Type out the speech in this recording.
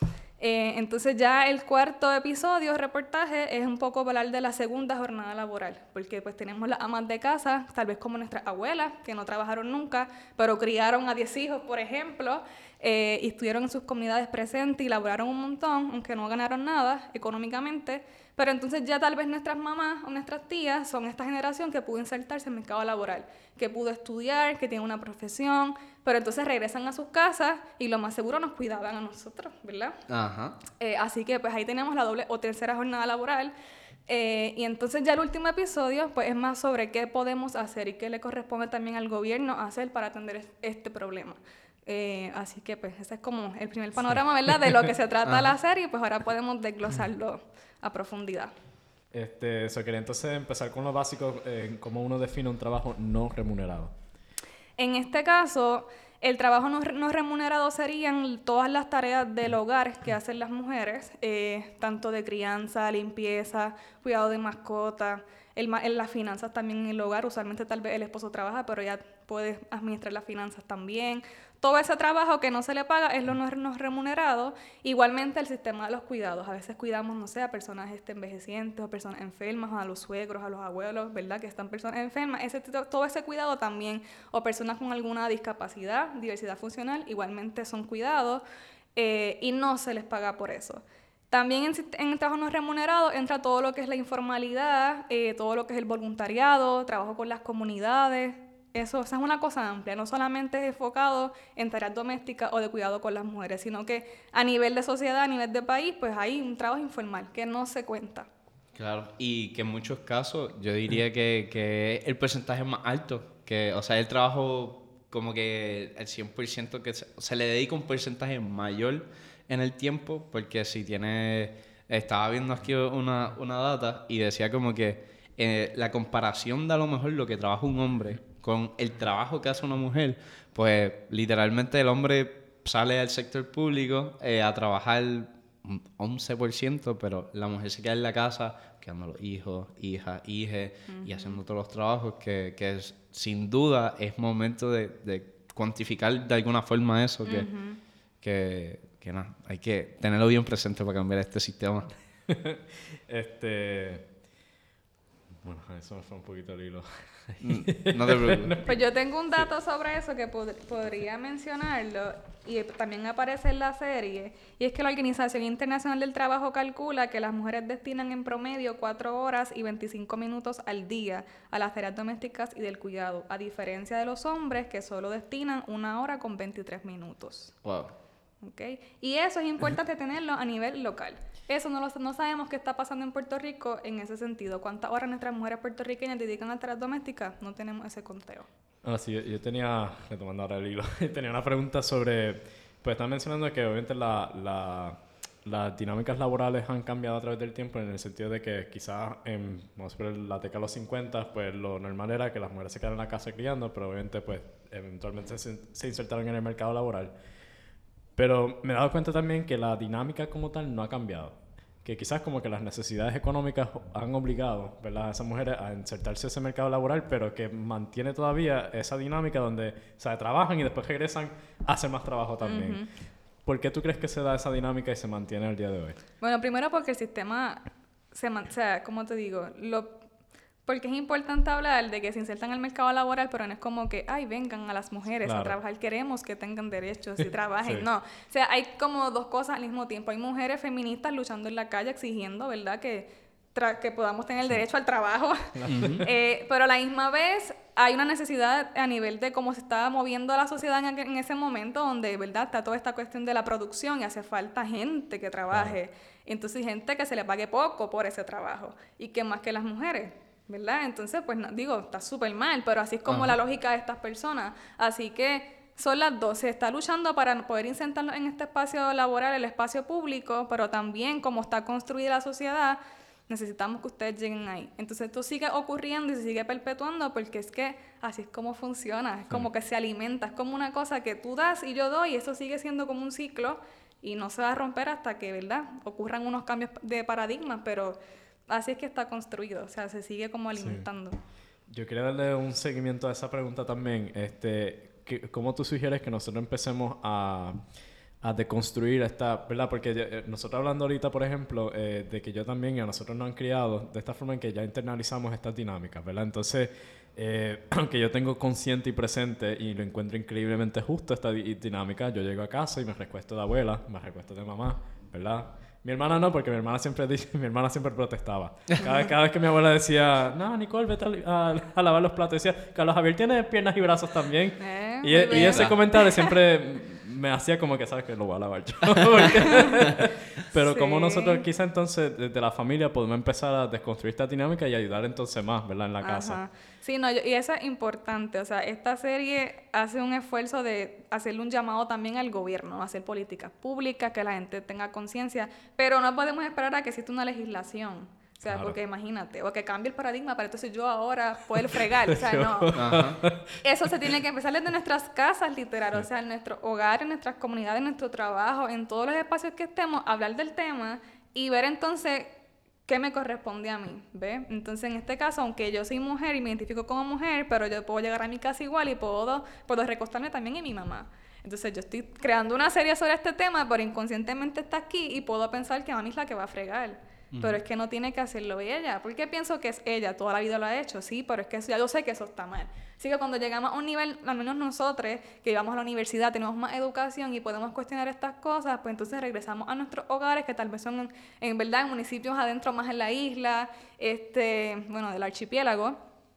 Eh, entonces ya el cuarto episodio, reportaje, es un poco hablar de la segunda jornada laboral, porque pues tenemos las amas de casa, tal vez como nuestras abuelas, que no trabajaron nunca, pero criaron a 10 hijos, por ejemplo, eh, y estuvieron en sus comunidades presentes y laboraron un montón, aunque no ganaron nada económicamente, pero entonces ya tal vez nuestras mamás o nuestras tías son esta generación que pudo insertarse en el mercado laboral, que pudo estudiar, que tiene una profesión, pero entonces regresan a sus casas y lo más seguro nos cuidaban a nosotros, ¿verdad? Ajá. Eh, así que pues ahí tenemos la doble o tercera jornada laboral. Eh, y entonces ya el último episodio pues es más sobre qué podemos hacer y qué le corresponde también al gobierno hacer para atender este problema. Eh, así que pues ese es como el primer panorama, sí. ¿verdad? De lo que se trata la serie, pues ahora podemos desglosarlo a profundidad. Este, so quería entonces empezar con lo básico, eh, cómo uno define un trabajo no remunerado. En este caso, el trabajo no, no, remunerado serían todas las tareas del hogar que hacen las mujeres, eh, tanto de crianza, limpieza, cuidado de mascota, el, en las finanzas también en el hogar, usualmente tal vez el esposo trabaja, pero ella puede administrar las finanzas también. Todo ese trabajo que no se le paga es lo no, remunerado. Igualmente el sistema de los cuidados. A veces cuidamos, no sé, a personas este, envejecientes, o personas enfermas, a los suegros, a los abuelos, ¿verdad? Que están personas enfermas. Ese, todo ese cuidado también, o personas con alguna discapacidad, diversidad funcional, igualmente son cuidados eh, y no se les paga por eso. También en, el trabajo no remunerado entra todo lo que es la informalidad, eh, todo lo que es el voluntariado, trabajo con las comunidades. Eso, es una cosa amplia, no solamente es enfocado en tareas domésticas o de cuidado con las mujeres, sino que a nivel de sociedad, a nivel de país, pues hay un trabajo informal que no se cuenta. Claro, y que en muchos casos yo diría que, que el porcentaje más alto, que, o sea, el trabajo como que el 100% que se, se le dedica un porcentaje mayor en el tiempo, porque si tiene, estaba viendo aquí una, una data y decía como que eh, la comparación de a lo mejor lo que trabaja un hombre con el trabajo que hace una mujer, pues literalmente el hombre sale al sector público eh, a trabajar un 11%, pero la mujer se queda en la casa quedando los hijos, hijas, hijes y haciendo todos los trabajos que, que es, sin duda es momento de, de, cuantificar de alguna forma eso que, que que nada, hay que tenerlo bien presente para cambiar este sistema. este. Bueno, eso me fue un poquito el hilo. Mm, no te preocupes. Pues yo tengo un dato sobre eso que podría mencionarlo y también aparece en la serie. Y es que la Organización Internacional del Trabajo calcula que las mujeres destinan en promedio 4 horas y 25 minutos al día a las tareas domésticas y del cuidado, a diferencia de los hombres que solo destinan una hora con 23 minutos. Wow. ¿Okay? Y eso es importante tenerlo a nivel local. Eso no, lo, no sabemos qué está pasando en Puerto Rico en ese sentido. ¿Cuántas horas nuestras mujeres puertorriqueñas dedican a tareas domésticas? No tenemos ese conteo. Ah, sí, yo, tenía, retomando ahora el hilo, tenía una pregunta sobre, pues están mencionando que obviamente la, la, las dinámicas laborales han cambiado a través del tiempo en el sentido de que quizás en, vamos a la década de los 50, pues lo normal era que las mujeres se quedaran en la casa criando, pero obviamente pues eventualmente se, se insertaron en el mercado laboral. Pero me he dado cuenta también que la dinámica como tal no ha cambiado. Que quizás como que las necesidades económicas han obligado ¿verdad? a esas mujeres a insertarse en ese mercado laboral, pero que mantiene todavía esa dinámica donde o sea, trabajan y después regresan a hacer más trabajo también. ¿Por qué tú crees que se da esa dinámica y se mantiene el día de hoy? Bueno, primero porque el sistema, se o sea, como te digo, lo porque es importante hablar de que se insertan en el mercado laboral, pero no es como que, ay, vengan a las mujeres a trabajar, queremos que tengan derechos y trabajen. No, o sea, hay como dos cosas al mismo tiempo. Hay mujeres feministas luchando en la calle exigiendo, ¿verdad?, que, que podamos tener el derecho al trabajo. Eh, pero a la misma vez hay una necesidad a nivel de cómo se está moviendo la sociedad en, ese momento, donde, ¿verdad?, está toda esta cuestión de la producción y hace falta gente que trabaje. Entonces, gente que se le pague poco por ese trabajo. Y que más que las mujeres. ¿Verdad? Entonces, pues digo, está súper mal, pero así es como la lógica de estas personas. Así que son las dos. Se está luchando para poder insertarnos en este espacio laboral, el espacio público, pero también como está construida la sociedad, necesitamos que ustedes lleguen ahí. Entonces esto sigue ocurriendo y se sigue perpetuando porque es que así es como funciona, es como que se alimenta, es como una cosa que tú das y yo doy y eso sigue siendo como un ciclo y no se va a romper hasta que, ¿verdad? Ocurran unos cambios de paradigma, pero así es que está construido, o sea, se sigue como alimentando. Yo quería darle un seguimiento a esa pregunta también. Este, ¿Cómo tú sugieres que nosotros empecemos a, a deconstruir esta, verdad? Porque eh, nosotros hablando ahorita, por ejemplo, eh, de que yo también y a nosotros nos han criado de esta forma en que ya internalizamos estas dinámicas, ¿verdad? Entonces, eh, aunque yo tengo consciente y presente y lo encuentro increíblemente justo esta dinámica, yo llego a casa y me recuesto de abuela, me recuesto de mamá, ¿verdad? Mi hermana no, porque mi hermana siempre, mi hermana siempre protestaba. Cada, cada vez que mi abuela decía, no, Nicole, vete a, lavar los platos, decía, Carlos Javier tiene piernas y brazos también. Eh, y, e, y, ese comentario siempre me hacía como que, ¿sabes que Lo voy a lavar yo. Pero como nosotros quizá entonces desde la familia podemos empezar a desconstruir esta dinámica y ayudar entonces más, ¿verdad? En la casa. Sí, no, y eso es importante. O sea, esta serie hace un esfuerzo de hacerle un llamado también al gobierno, hacer políticas públicas, que la gente tenga conciencia, pero no podemos esperar a que exista una legislación. O sea, porque imagínate, o que cambie el paradigma para entonces yo ahora poder fregar, o sea, no. Eso se tiene que empezar desde nuestras casas, literal, o sea, en nuestro hogar, en nuestras comunidades, en nuestro trabajo, en todos los espacios que estemos, hablar del tema y ver entonces ¿qué me corresponde a mí? ¿Ve? Entonces, en este caso, aunque yo soy mujer y me identifico como mujer, pero yo puedo llegar a mi casa igual y puedo, puedo recostarme también en mi mamá. Entonces yo estoy creando una serie sobre este tema, pero inconscientemente está aquí y puedo pensar que mami es la que va a fregar. Pero es que no tiene que hacerlo ella. Porque pienso que es ella, toda la vida lo ha hecho, sí, pero es que ya yo sé que eso está mal. Así que cuando llegamos a un nivel, al menos nosotros, que llevamos a la universidad, tenemos más educación y podemos cuestionar estas cosas, pues entonces regresamos a nuestros hogares, que tal vez son en, verdad en municipios adentro más en la isla, este, bueno, del archipiélago